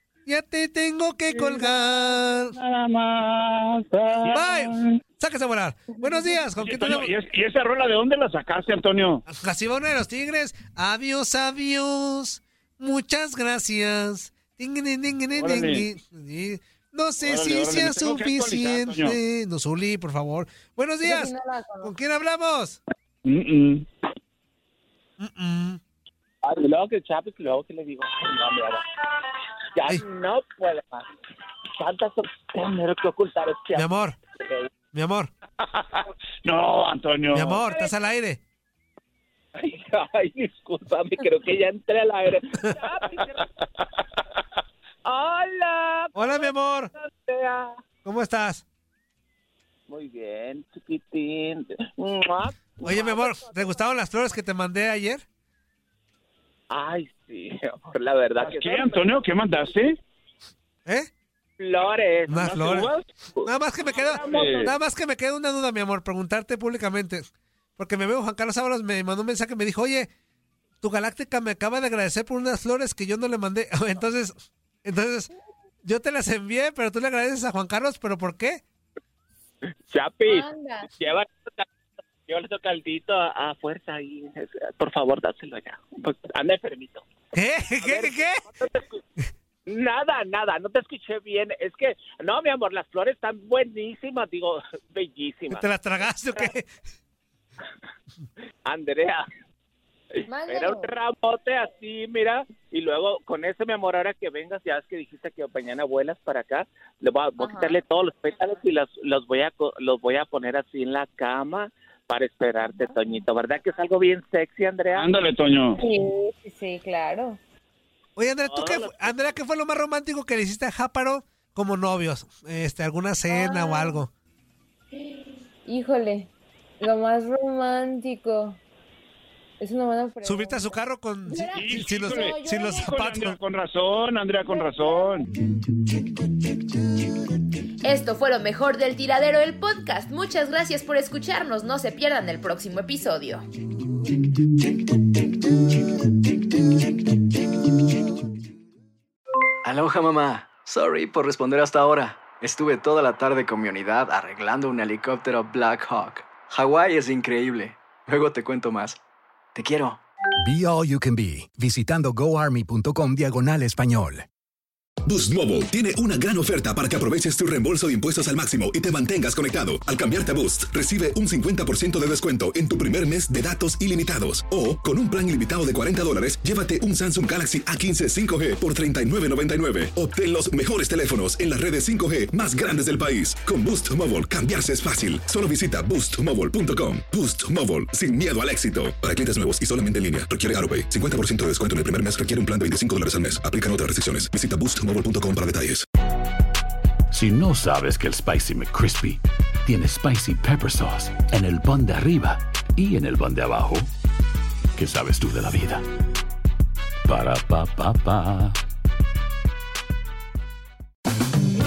Ya te tengo que colgar. Nada más. Bye. Sáquese a volar. Buenos días. ¿Con Oye, quién Toño, tenemos? ¿y, es- y esa rola de dónde la sacaste, Antonio? Casi van a los tigres. Adiós, adiós. Muchas gracias. Ting, ting, ting, ting, ting, Órale. ting. Sí. No sé Órale, si órale, sea me tengo que actualizar, suficiente. No, Zuli, por favor. Buenos días. ¿Con quién hablamos? Mm, Ay, luego que el Chapis, luego que le digo, ay, no, mira, ya no puedo más. Tantas tener que ocultar este Mi amor, mi amor. No, Antonio. Mi amor, estás al aire. Ay, ay, discúlpame, creo que ya entré al aire. Hola. Hola, mi amor. ¿Cómo estás? Muy bien, chiquitín. Mua. Oye, mi amor, ¿te gustaron las flores que te mandé ayer? Ay, sí, amor, la verdad. que ¿Qué, Antonio? ¿Qué mandaste? ¿Eh? Flores. Unas ¿no? flores. Uvas. Nada más que me queda, Hombre. nada más que me queda una duda, mi amor, preguntarte públicamente. Porque me veo Juan Carlos Ábalos me mandó un mensaje, me dijo, oye, tu galáctica me acaba de agradecer por unas flores que yo no le mandé. Entonces, entonces, yo te las envié, pero tú le agradeces a Juan Carlos, pero ¿por qué? Chapis, Anda. lleva lleva ese caldito a, a fuerza ahí. Por favor, dáselo ya. Pues, Anda enfermito. ¿Qué? ¿Qué? ¿Qué? Nada, nada, no te escuché bien. Es que, no, mi amor, las flores están buenísimas, digo, bellísimas. ¿Te las tragaste o qué? Andrea, era un ramote así, mira, y luego con ese, mi amor, ahora que vengas, ya es que dijiste que mañana vuelas para acá, le voy a, voy a Ajá. quitarle todos los pétalos y los, los, voy a, co- los voy a poner así en la cama para esperarte, Toñito. ¿Verdad que es algo bien sexy, Andrea? Ándale, Toño. Sí, sí, sí, claro. Oye, Andrea, ¿tú qué, fu- Andrea, ¿qué fue lo más romántico que le hiciste a Jáparo como novios? Este, alguna cena o algo. Híjole, lo más romántico. Es una buena pregunta. Subirte a su carro con sin, sin- sin los, No, yo sin los era- zapatos. Con razón, Andrea, con razón. Esto fue lo mejor del tiradero del podcast. Muchas gracias por escucharnos. No se pierdan el próximo episodio. Aloha mamá. Sorry por responder hasta ahora. Estuve toda la tarde con mi unidad arreglando un helicóptero Black Hawk. Hawái es increíble. Luego te cuento más. Te quiero. Be All You Can Be, visitando goarmy.com diagonal español. Boost Mobile tiene una gran oferta para que aproveches tu reembolso de impuestos al máximo y te mantengas conectado. Al cambiarte a Boost, recibe un 50% de descuento en tu primer mes de datos ilimitados. O, con un plan ilimitado de 40 dólares, llévate un Samsung Galaxy A15 5G por 39.99. Obtén los mejores teléfonos en las redes 5G más grandes del país. Con Boost Mobile, cambiarse es fácil. Solo visita boostmobile.com. Boost Mobile, sin miedo al éxito. Para clientes nuevos y solamente en línea, requiere AroPay. 50% de descuento en el primer mes requiere un plan de 25 dólares al mes. Aplican otras restricciones. Visita boostmobile.com para detalles. Si no sabes que el Spicy McCrispy tiene spicy pepper sauce en el pan de arriba y en el pan de abajo, ¿qué sabes tú de la vida? Ba-da-ba-ba-ba.